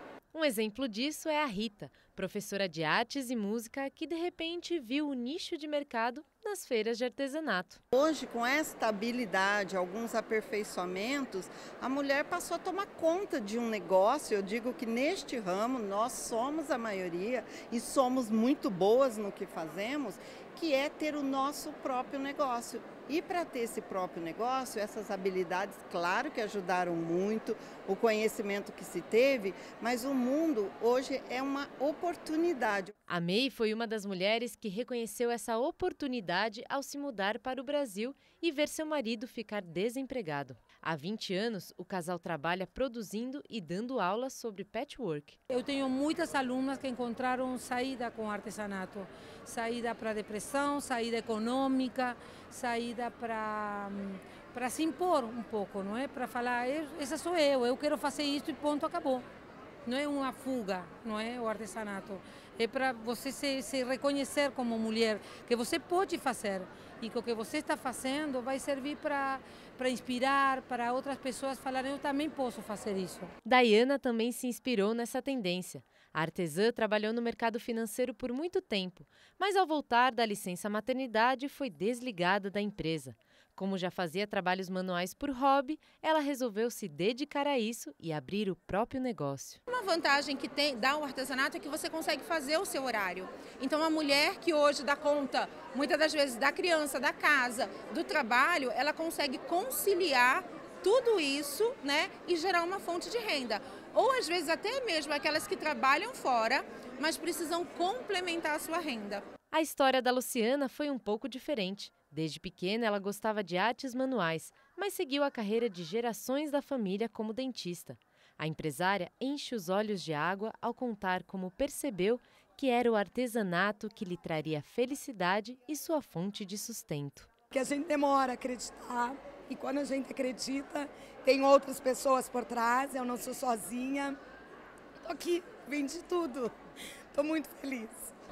Um exemplo disso é a Rita, professora de artes e música que de repente viu o nicho de mercado nas feiras de artesanato. Hoje, com esta habilidade, alguns aperfeiçoamentos, a mulher passou a tomar conta de um negócio. Eu digo que neste ramo nós somos a maioria e somos muito boas no que fazemos, que é ter o nosso próprio negócio. E para ter esse próprio negócio, essas habilidades, claro que ajudaram muito, o conhecimento que se teve, mas o mundo hoje é uma oportunidade. A May foi uma das mulheres que reconheceu essa oportunidade ao se mudar para o Brasil e ver seu marido ficar desempregado. Há 20 anos, o casal trabalha produzindo e dando aulas sobre patchwork. Eu tenho muitas alunas que encontraram saída com artesanato, saída para depressão, saída econômica, saída para para se impor um pouco, não é? Para falar, essa sou eu, eu quero fazer isso e ponto, acabou. Não é uma fuga, não é o artesanato. É para você se, se reconhecer como mulher, que você pode fazer e que o que você está fazendo vai servir para inspirar, para outras pessoas falarem eu também posso fazer isso. Diana também se inspirou nessa tendência. A artesã trabalhou no mercado financeiro por muito tempo, mas ao voltar da licença maternidade foi desligada da empresa. Como já fazia trabalhos manuais por hobby, ela resolveu se dedicar a isso e abrir o próprio negócio. Uma vantagem que tem dá o artesanato é que você consegue fazer o seu horário. Então a mulher que hoje dá conta, muitas das vezes, da criança, da casa, do trabalho, ela consegue conciliar tudo isso né, e gerar uma fonte de renda. Ou às vezes até mesmo aquelas que trabalham fora, mas precisam complementar a sua renda. A história da Luciana foi um pouco diferente. Desde pequena, ela gostava de artes manuais, mas seguiu a carreira de gerações da família como dentista. A empresária enche os olhos de água ao contar como percebeu que era o artesanato que lhe traria felicidade e sua fonte de sustento. Que a gente demora a acreditar e quando a gente acredita, tem outras pessoas por trás, eu não sou sozinha. Estou aqui, vim de tudo. Estou muito feliz.